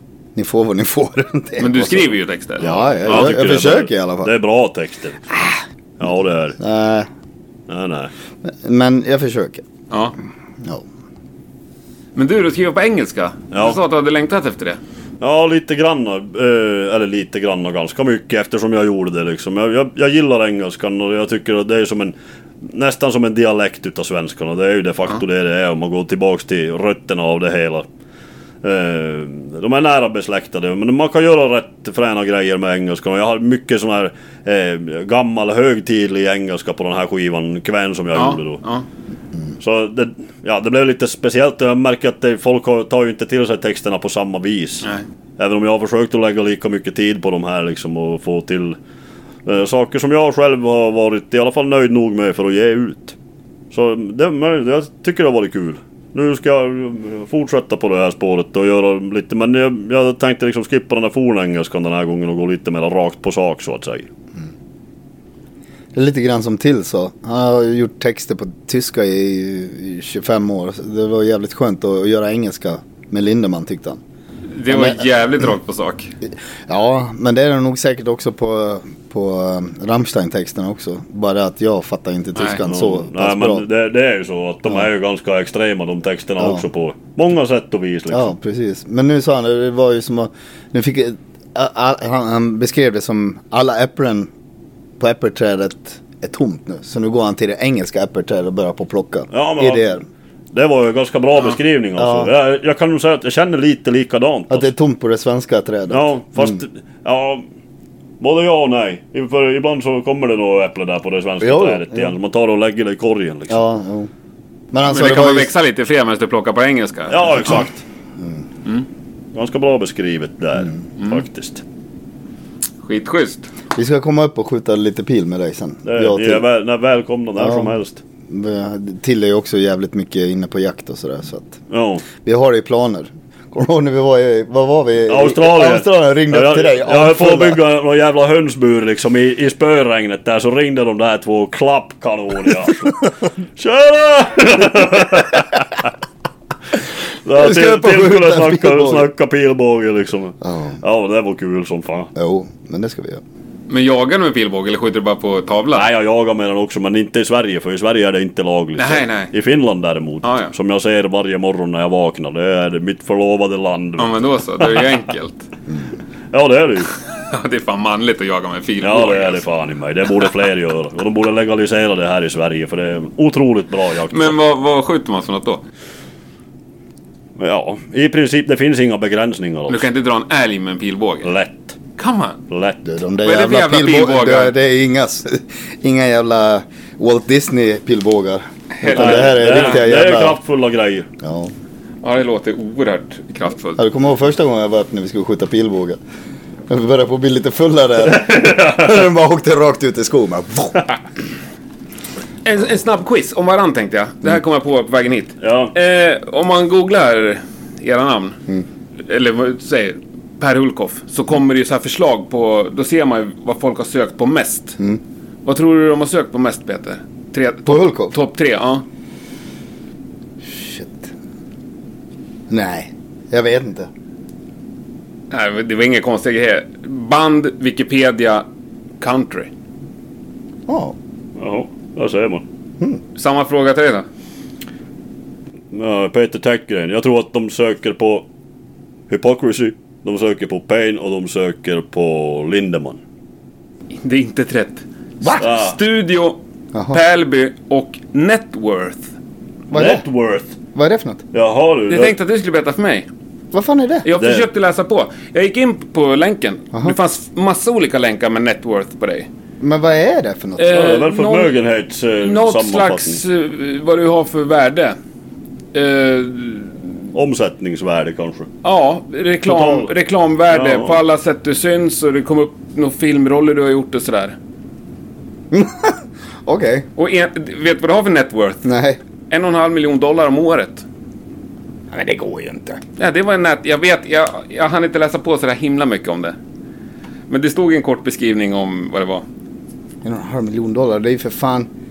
ni får vad ni får. Det är Men du bara så. skriver ju texter. Ja, jag, tycker jag, jag det är försöker bra. i alla fall. Det är bra texter. Ja, det är det. Nej, Nej, nej. men jag försöker. ja. Ja. Men du, du skriver på engelska. Ja. Du sa att du hade längtat efter det. Ja, lite grann. eh, Eller lite grann och ganska mycket eftersom jag gjorde det liksom. Jag, jag, jag gillar engelskan och jag tycker att det är som en... Nästan som en dialekt utav svenskan och det är ju de facto det det är om man går tillbaks till rötterna av det hela. Eh, De är nära besläktade men man kan göra rätt fräna grejer med engelskan. Jag har mycket sån här eh, gammal högtidlig engelska på den här skivan, kvän som jag gjorde då. ja. Så det, ja, det blev lite speciellt och jag märker att det, folk har- tar ju inte till sig texterna på samma vis. Nej. Även om jag har försökt att lägga lika mycket tid på de här liksom och få till eh, saker som jag själv har varit i alla fall nöjd nog med för att ge ut. Så det, men jag tycker det har varit kul. Nu ska jag eh, fortsätta på det här spåret och göra lite, men jag, jag tänkte liksom skippa den där fornengelskan den här gången och gå lite mer rakt på sak så att säga. Det är lite grann som till så. Han har gjort texter på tyska i, i 25 år. Så Det var jävligt skönt att göra engelska med Lindemann tyckte han. Det var jävligt rakt på sak. Alltså, Ja, men det är det nog säkert också på, på eh, Rammstein-texterna också. Bara att jag fattar inte tyskan så Mm, pass Nej bra. men det, det är ju så att de är ju ganska extrema de texterna Ja. också på många sätt och vis Ja, liksom. precis. Men nu sa han det, det var ju som att... Nu fick, ä- ä- han, han beskrev det som alla äpplen på äppelträdet är tomt nu. Så nu går han till det engelska äppelträdet och börjar på att plocka Ja, men- idéer. Det var ju en ganska bra beskrivning alltså. Jag, jag kan nog säga att jag känner lite likadant. Att det Mm. är alltså. tomt på det svenska trädet. Ja, fast... Ja, både ja och nej. För ibland så kommer det några äpplen där på det svenska Jo, trädet jo. igen. Man tar det och lägger det i korgen liksom. Ja, Ja, jo. Men han Men sa det det kan var man ju... växa lite fler medan du plockar på engelska. exakt. Mm. Ganska bra beskrivet där faktiskt. Skitschysst. Vi ska komma upp och skjuta lite pil med dig sen. Det, Jag ni är till. väl, ni är välkomna när Ja. som helst. Vi- Till är ju också jävligt mycket inne på jakt och sådär. Så att Ja. vi har det i planer. Kommer du ihåg när vi var i, vad var vi? I- Australien. Australien ringde Ja, upp till dig. Jag, jag höll på att Avfulla. bygga någon jävla hönsbur liksom i, i spöregnet där så ringde de där två klappkanoner alltså. Tjena! Ja, Nu ska till jag på till skulle skjuta snacka, pilbåge. snacka pilbåge liksom. Ja. Ja, det var kul som fan. Jo, men det ska vi göra. Men jagar du med pilbåge eller skjuter du bara på tavlan? Nej, jag jagar med den också, men inte i Sverige, för i Sverige är det inte lagligt. Nej, nej. I Finland däremot, Ja, ja. som jag ser varje morgon när jag vaknar, det är mitt förlovade land. Ja men då så, det är ju enkelt. Ja, det är det ju. Ja, det är fan manligt att jaga med pilbåge. Ja det är det alltså. fan i mig, det borde fler göra. Och de borde legalisera det här i Sverige för det är en otroligt bra jakt. Men vad, vad skjuter man för något då? Ja, i princip det finns inga begränsningar Du alls. kan inte dra en älg med en pilbåge? Lätt, Kan man? lätt. Du, de där Vad är det för jävla, jävla pilbå- pilbågar? Det, det är inga, s- inga jävla Walt Disney pilbågar. Utan det här är det, riktiga det är jävla... kraftfulla grejer. Ja. Ja, det låter oerhört kraftfullt. Ja, du kommer ihåg första gången jag var uppe när vi skulle skjuta pilbåge? När vi började på att bli lite fulla där. Den bara åkte rakt ut i skogen. bara, voff. En, en snabb quiz om varann tänkte jag. Det här kom jag på på vägen hit. Mm. Ja. Mm. Eh, om man googlar era namn, eller vad säger Mm. Per Hulkoff, så kommer det ju så här förslag på, då ser man ju vad folk har sökt på mest. Vad tror du de har sökt på mest Peter? Tre, På Hulkov? Topp tre, ja. Shit. Nej, jag vet inte. Nej, det var inga konstiga grejer. Band, Wikipedia, country. Ja. Jaha, där ser man. Samma fråga till dig då. Ja, Peter Täckgren. Jag tror att de söker på Hypocrisy, de söker på Pain och de söker på Lindemann. Det är inte rätt. Va? Ah, Studio, Jaha. Pälby och Networth. Vad är det? Networth! Vad är det för något? Jaha du. Jag det- tänkte att du skulle berätta för mig. Vad fan är det? Jag Det- försökte läsa på. Jag gick in på länken. Det fanns massa olika länkar med Networth på dig. Men vad är det för något? Eh, Ja, det är väl någon- förmögenhets... Eh, Något sammanfattning. slags, eh, vad du har för värde. Eh, Omsättningsvärde kanske. ja, reklam, Total- reklamvärde Ja. på alla sätt du syns och det kom upp några filmroller du har gjort och sådär. Okej. Och en, vet du vad du har för net worth? Nej. En och en halv miljon dollar om året. Men det går ju inte. Ja, det var en nät, jag vet, jag, jag hann inte läsa på sådär himla mycket om det. Men det stod en kort beskrivning om vad det var. En och en halv miljon dollar, det är ju för fan...